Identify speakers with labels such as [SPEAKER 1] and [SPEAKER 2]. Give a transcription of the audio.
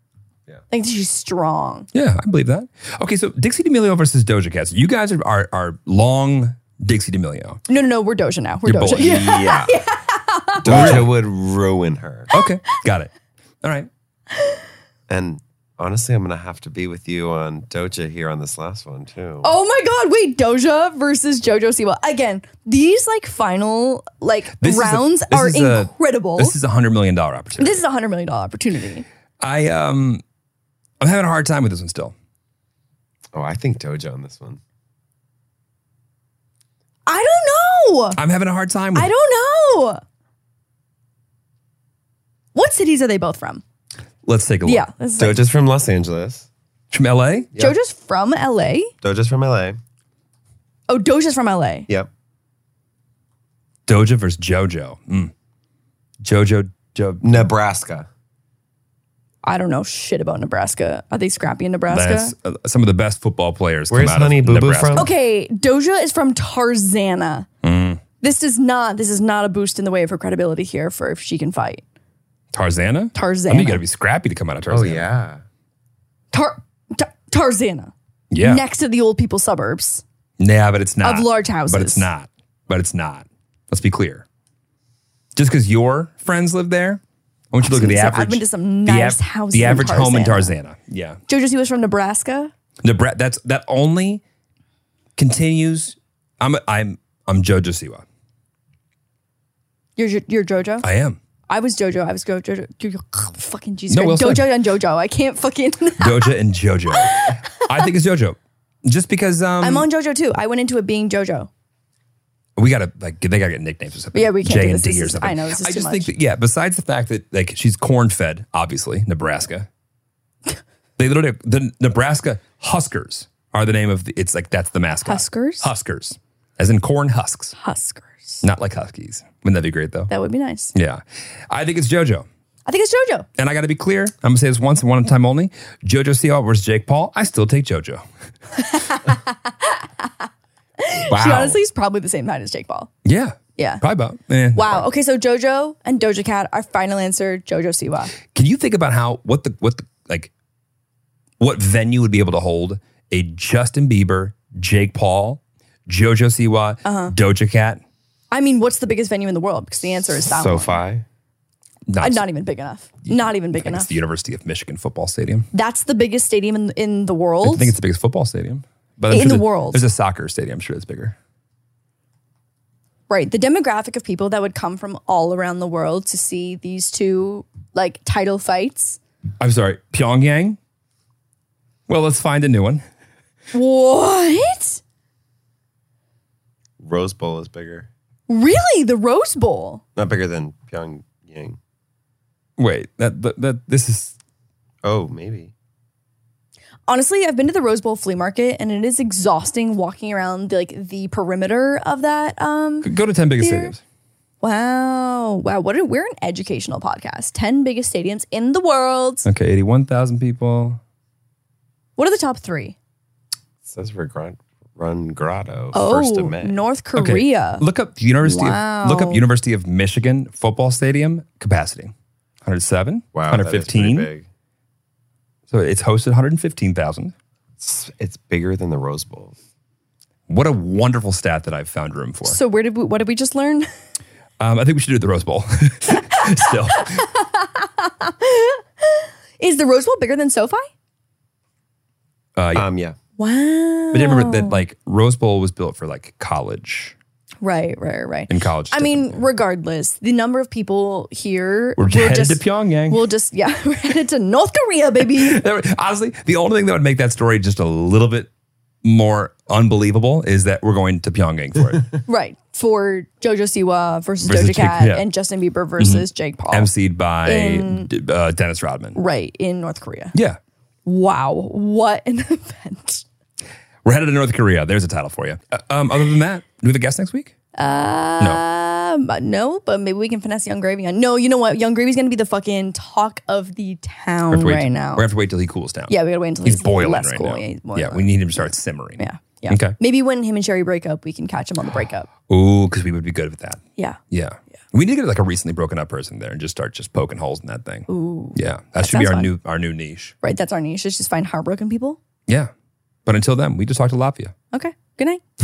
[SPEAKER 1] Yeah, like she's strong.
[SPEAKER 2] Yeah, I believe that. Okay, so Dixie D'Amelio versus Doja Cat. So you guys are are, are long Dixie D'Amelio.
[SPEAKER 1] No, no, no. We're Doja now. We're
[SPEAKER 2] You're
[SPEAKER 1] Doja.
[SPEAKER 2] both-
[SPEAKER 3] Yeah. Doja would ruin her.
[SPEAKER 2] Okay, got it. All right.
[SPEAKER 3] And honestly, I'm gonna have to be with you on Doja here on this last one too.
[SPEAKER 1] Oh my god, wait, Doja versus JoJo Siwa. Again, these like final like
[SPEAKER 2] This is a-
[SPEAKER 1] rounds
[SPEAKER 2] this
[SPEAKER 1] are
[SPEAKER 2] is a-
[SPEAKER 1] incredible.
[SPEAKER 2] This is a hundred million dollar opportunity.
[SPEAKER 1] This is a hundred million dollar opportunity.
[SPEAKER 2] I um, I'm having a hard time with this one still.
[SPEAKER 3] Oh, I think Doja on this one.
[SPEAKER 1] I don't know.
[SPEAKER 2] I'm having a hard time. With
[SPEAKER 1] I
[SPEAKER 2] it.
[SPEAKER 1] don't know. What cities are they both from?
[SPEAKER 2] Let's take a look.
[SPEAKER 1] Yeah, this is like-
[SPEAKER 3] Doja's from Los Angeles.
[SPEAKER 2] From LA.
[SPEAKER 1] JoJo's from LA.
[SPEAKER 3] Doja's from LA.
[SPEAKER 1] Oh, Doja's from LA.
[SPEAKER 3] Yep.
[SPEAKER 2] Doja versus Jojo. Mm. Jojo. Jo-
[SPEAKER 3] Nebraska.
[SPEAKER 1] I don't know shit about Nebraska. Are they scrappy in Nebraska?
[SPEAKER 2] that's uh, some of the best football players.
[SPEAKER 3] Where's
[SPEAKER 2] come out
[SPEAKER 3] Honey
[SPEAKER 2] of
[SPEAKER 3] Boo Boo
[SPEAKER 2] Nebraska.
[SPEAKER 3] from?
[SPEAKER 1] okay, Doja is from Tarzana.
[SPEAKER 2] Mm.
[SPEAKER 1] This is not this is not a boost in the way of her credibility here for if she can fight.
[SPEAKER 2] Tarzana. I
[SPEAKER 1] Tarzana.
[SPEAKER 2] mean, you got to be scrappy to come out of
[SPEAKER 3] Oh,
[SPEAKER 1] Oh,
[SPEAKER 2] Tarzana.
[SPEAKER 3] yeah.
[SPEAKER 1] Tar- Tar- Tarzana.
[SPEAKER 2] Yeah.
[SPEAKER 1] Next to the old people suburbs.
[SPEAKER 2] Nah, but it's not
[SPEAKER 1] Of large houses.
[SPEAKER 2] But it's not. But it's not. Let's be clear. Just because your friends live there, I want you to look at the
[SPEAKER 1] So
[SPEAKER 2] average.
[SPEAKER 1] I've been to some
[SPEAKER 2] the
[SPEAKER 1] nice
[SPEAKER 2] av-
[SPEAKER 1] houses.
[SPEAKER 2] The average
[SPEAKER 1] in
[SPEAKER 2] home in
[SPEAKER 1] Tarzana.
[SPEAKER 2] Tarzana. Yeah,
[SPEAKER 1] Jojo Siwa's from Nebraska.
[SPEAKER 2] Nebraska. That's that only continues. I'm I'm I'm Jojo Siwa.
[SPEAKER 1] You're, Jo- you're Jojo? I,
[SPEAKER 2] I am
[SPEAKER 1] was Jojo. I was go Jojo. Jojo. Fucking Jesus
[SPEAKER 2] No,
[SPEAKER 1] Christ.
[SPEAKER 2] well said.
[SPEAKER 1] Jojo and Jojo. I can't fucking.
[SPEAKER 2] Doja and Jojo. I think it's Jojo, just because um
[SPEAKER 1] I'm on Jojo too. I went into it being Jojo.
[SPEAKER 2] we gotta like they gotta get nicknames or something.
[SPEAKER 1] Yeah, we can't
[SPEAKER 2] J
[SPEAKER 1] do
[SPEAKER 2] and
[SPEAKER 1] this.
[SPEAKER 2] D
[SPEAKER 1] This
[SPEAKER 2] or
[SPEAKER 1] is-
[SPEAKER 2] something.
[SPEAKER 1] I know, this is
[SPEAKER 2] I
[SPEAKER 1] too
[SPEAKER 2] just
[SPEAKER 1] much.
[SPEAKER 2] think that yeah. Besides the fact that like she's corn fed, obviously Nebraska. they literally the Nebraska Huskers are the name of the, it's like that's the mascot.
[SPEAKER 1] Huskers?
[SPEAKER 2] Huskers, as in corn husks,
[SPEAKER 1] Huskers.
[SPEAKER 2] not like Huskies. Wouldn't that be great though?
[SPEAKER 1] That would be nice.
[SPEAKER 2] yeah, I think it's JoJo.
[SPEAKER 1] I I think it's JoJo.
[SPEAKER 2] And I got to be clear. I'm gonna say this once and one time only. JoJo Siwa versus Jake Paul. I still take JoJo.
[SPEAKER 1] She honestly is probably the same height as Jake Paul.
[SPEAKER 2] yeah.
[SPEAKER 1] Yeah.
[SPEAKER 2] Probably about. eh.
[SPEAKER 1] Wow. Okay, so JoJo and Doja Cat, our final answer, JoJo Siwa.
[SPEAKER 2] Can you think about how what the what the like what venue would be able to hold a Justin Bieber, Jake Paul, JoJo Siwa,
[SPEAKER 1] Uh-huh.
[SPEAKER 2] Doja Cat?
[SPEAKER 1] I mean, what's the biggest venue in the world? Because the answer is that one.
[SPEAKER 2] SoFi. Not,
[SPEAKER 1] I'm Uh, not even big enough. Not even big
[SPEAKER 2] I think it's
[SPEAKER 1] enough.
[SPEAKER 2] the University of Michigan football stadium.
[SPEAKER 1] That's the biggest stadium in, in the world.
[SPEAKER 2] I think it's the biggest football stadium. But I'm
[SPEAKER 1] In
[SPEAKER 2] sure
[SPEAKER 1] the
[SPEAKER 2] that-
[SPEAKER 1] world.
[SPEAKER 2] there's a soccer stadium. I'm sure it's bigger.
[SPEAKER 1] Right. The demographic of people that would come from all around the world to see these two like title fights.
[SPEAKER 2] I'm sorry, Pyongyang. Well, let's find a new one.
[SPEAKER 1] What?
[SPEAKER 3] Rose Bowl is bigger.
[SPEAKER 1] Really? The Rose Bowl?
[SPEAKER 3] Not bigger than Pyongyang.
[SPEAKER 2] Wait, that that, that this is.
[SPEAKER 3] Oh, maybe.
[SPEAKER 1] Honestly, I've been to the Rose Bowl flea market and it is exhausting walking around like the perimeter of that. Um
[SPEAKER 2] Go to 10 biggest
[SPEAKER 1] Here.
[SPEAKER 2] stadiums.
[SPEAKER 1] wow. Wow. What a, we're an educational podcast. 10 biggest stadiums in the world.
[SPEAKER 2] Okay, 81,000 people.
[SPEAKER 1] What are the top 3?
[SPEAKER 3] It says we're grunt. Run Grotto, first
[SPEAKER 1] Oh,
[SPEAKER 3] of May.
[SPEAKER 1] North Korea.
[SPEAKER 2] Okay. Look up the University
[SPEAKER 1] Wow.
[SPEAKER 2] of, look up University of Michigan football stadium capacity. 107,
[SPEAKER 3] Wow, that is
[SPEAKER 2] 115.
[SPEAKER 3] pretty big.
[SPEAKER 2] So it's hosted 115,000.
[SPEAKER 3] It's, it's bigger than the Rose Bowl.
[SPEAKER 2] What a wonderful stat that I've found room for.
[SPEAKER 1] So where did we, what did we just learn?
[SPEAKER 2] um, I think we should do the Rose Bowl. Still.
[SPEAKER 1] Is the Rose Bowl bigger than SoFi?
[SPEAKER 2] Uh, yeah. Um,
[SPEAKER 3] yeah.
[SPEAKER 1] Wow.
[SPEAKER 2] But I remember that like Rose Bowl was built for like college
[SPEAKER 1] Right, right, right.
[SPEAKER 2] and college.
[SPEAKER 1] I mean, regardless, the number of people here
[SPEAKER 2] We're
[SPEAKER 1] will
[SPEAKER 2] headed to Pyongyang.
[SPEAKER 1] We'll just yeah, we're headed to North Korea, baby.
[SPEAKER 2] Honestly, the only thing that would make that story just a little bit more unbelievable is that we're going to Pyongyang for it.
[SPEAKER 1] right. For JoJo Siwa versus,
[SPEAKER 2] Versus
[SPEAKER 1] Doja
[SPEAKER 2] Jake-
[SPEAKER 1] Cat
[SPEAKER 2] yeah. Mm-hmm.
[SPEAKER 1] and Justin Bieber versus Jake Paul.
[SPEAKER 2] emceed by
[SPEAKER 1] In-
[SPEAKER 2] D- uh, Dennis Rodman.
[SPEAKER 1] right, in North Korea.
[SPEAKER 2] Yeah.
[SPEAKER 1] Wow. What an event.
[SPEAKER 2] We're headed to North Korea. There's a title for you. Uh, um, other than that, do we have a guest next week?
[SPEAKER 1] Um, no. no, but maybe we can finesse Young Gravy on. No, you know what? Young Gravy's gonna be the fucking talk of the
[SPEAKER 2] We have
[SPEAKER 1] town
[SPEAKER 2] to wait-
[SPEAKER 1] right now.
[SPEAKER 2] We're gonna have to wait till he cools down.
[SPEAKER 1] Yeah, we gotta wait until
[SPEAKER 2] he's,
[SPEAKER 1] he's
[SPEAKER 2] boiling
[SPEAKER 1] less
[SPEAKER 2] right
[SPEAKER 1] cool.
[SPEAKER 2] now.
[SPEAKER 1] Yeah, he's
[SPEAKER 2] yeah, we need him to start simmering.
[SPEAKER 1] Yeah. Yeah.
[SPEAKER 2] Okay.
[SPEAKER 1] Maybe when him and Sherry break up, we can catch him on the breakup.
[SPEAKER 2] Ooh, because we would be good with that.
[SPEAKER 1] Yeah.
[SPEAKER 2] Yeah. We need to get like a recently broken up person there and just start just poking holes in that thing.
[SPEAKER 1] Ooh.
[SPEAKER 2] Yeah, that,
[SPEAKER 1] That
[SPEAKER 2] should be our
[SPEAKER 1] sounds fun.
[SPEAKER 2] new our new niche.
[SPEAKER 1] Right. That's our niche. It's just find heartbroken people.
[SPEAKER 2] Yeah. But until then, we just talked to Latvia.
[SPEAKER 1] Okay. Good night.